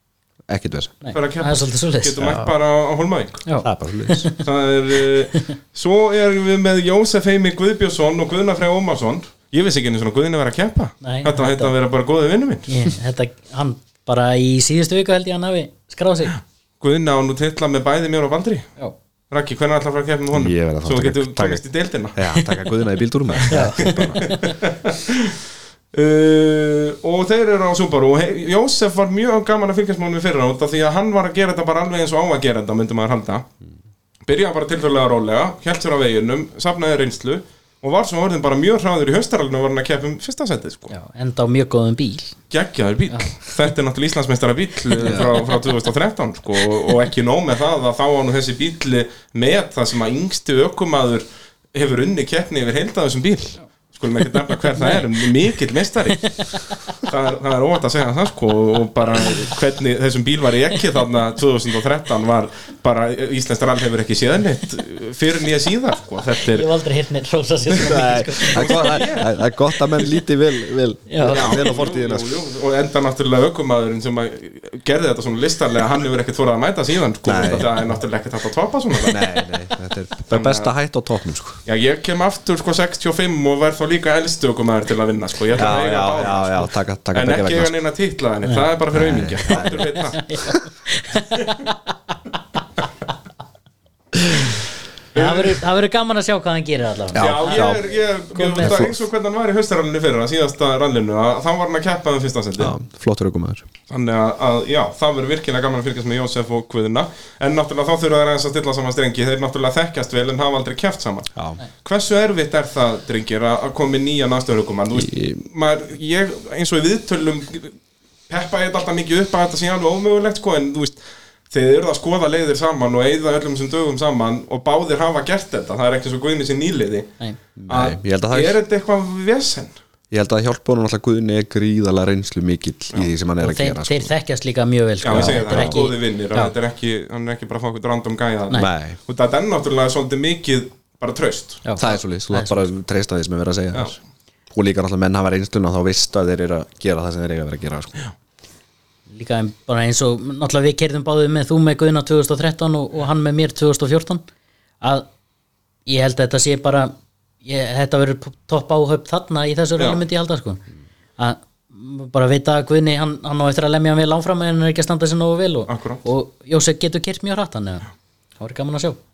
ekkert verð Nei, Fer að keppa. það er svolítið svolítið getur mætt bara á- á Holmavík já, það er bara svolítið það er, uh, svo erum við með Jósef Heimir Guðbjörnsson og Guðna Frey Ómarsson ég vissi ekki einu svona Guðni var að keppa Nei, þetta var þetta að vera bara góði vinnu minn ég, þetta, hann bara í síðustu viku held ég að hann hafi skráð sig Guðna á nú titla með bæði mér og Baldri já, Raki, hvernig ætlar að fara að keppa með honum? Ég verð að fara svo að taka- getum við taka- komist í deildina Já, taka guðina í bíldúrum Já, Uh, og þeir eru á Subaru og he- Jósef var mjög gaman að fylgjast með honum í fyrra út af því að hann var að gera þetta bara alveg eins og á að gera þetta myndi maður halda byrjaði bara tilfæðlega rólega, held sér á veginum safnaði reynslu og var svo orðin bara mjög hraður í höstaralinu og var hann að keppa um fyrsta setið sko. já, enda á mjög góðum bíl geggjaður bíl þetta er náttúrulega Íslandsmeistara bíl frá, frá 2013 sko, og- og ekki nóg með það að þá á nú þessi bíl með það sem að yngsti ökumaður hefur unni keppni yfir heildaðu sem bíl skulum ekki nefna hver það er en mikill mestari það er, það er óvægt að segja það sko og bara hvernig þessum bíl var ekki þarna 2013 var bara Íslands rall hefur ekki séðan neitt fyrir nýja síðar sko þetta er Ég hef aldrei hirt neitt rosa sér svona mikið sko. Það er gott- það er- það er gott að menn líti vel, vel, Já. vel á fortíðina Jú, sko. jú, jú, og enda náttúrulega ökumadurinn sem að gerði þetta svona listarlega hann hefur ekkert þorað að mæta síðan sko, Nei. það er náttúrulega ekkert hægt að topa svona það. Nei, nei, þetta er bara best að hætta á topnum sko. já, ég kem aftur sko 65 og verð þá líka elstu ökumadur til að vinna sko, ég ætla Já, að eiga já, báða, já, já, sko. taka, taka en begge ekki hérna vegna sko. eiga neina titla henni, það er bara fyrir auðmingja aftur veitna Það verður- það verður gaman að sjá hvað hann gerir allavega Já, ég já. er, ég, Kom ég með. veist að eins og hvernig hann var í haustarallinu fyrir að síðasta rallinu, að þá var hann að keppa um fyrsta seti, Já, flottur aukumæður þannig að, að já, það verður virkilega gaman að fylgjast með Jósef og Guðina en náttúrulega þá þurfa þeir aðeins að stilla saman strengi þeir náttúrulega þekkjast vel en hafa aldrei keft saman Já, Hversu erfitt er það, drengir, að að koma með nýjan aðstöðurugumann? Þú veist, maður, ég, eins og í viðtölum peppa ég þetta alltaf mikið upp að þetta sé alveg ómögulegt, sko, en þú veist þeir eru að skoða leiðir saman og eigða öllum sem dögum saman og báðir hafa gert þetta það er ekki eins og guðinni sér nýliði Nei. að ég held að það er- er þetta eitthvað vesen ég held að hjálpa honum alltaf Guðni er gríðalega reynslu mikill í því sem hann er Og að þeir, gera sko. þeir þekkjast líka mjög vel Já, sko. ég segi það, Þetta er það er ekki- góði vinnir að Já. þetta er ekki, hann er ekki bara að fá eitthvað random gæja Nei. Nei, og þetta er náttúrulega svolítið mikið bara traust Já. það er svolítið, þú þarf bara að treysta því sem er verið að segja Já. þér. og líka náttúrulega menn hafa reynsluna þá veist að þeir eru að gera það sem þeir eiga að vera að gera sko. líka en- bara eins og náttúrulega við kerðum báðið með þú með Guðna 2013 og, og hann með mér 2014 að ég held að þetta sé bara ég, þetta verður topp áhöfn þarna í þessu Já. rölu myndi ég halda sko að m- bara vita að Guðni hann, hann á eftir að lemja hann vel áfram en hann er ekki að standa sér nógu vel og, Akkúrat. og Jósef getur kert mjög hratt hann eða það var gaman að sjá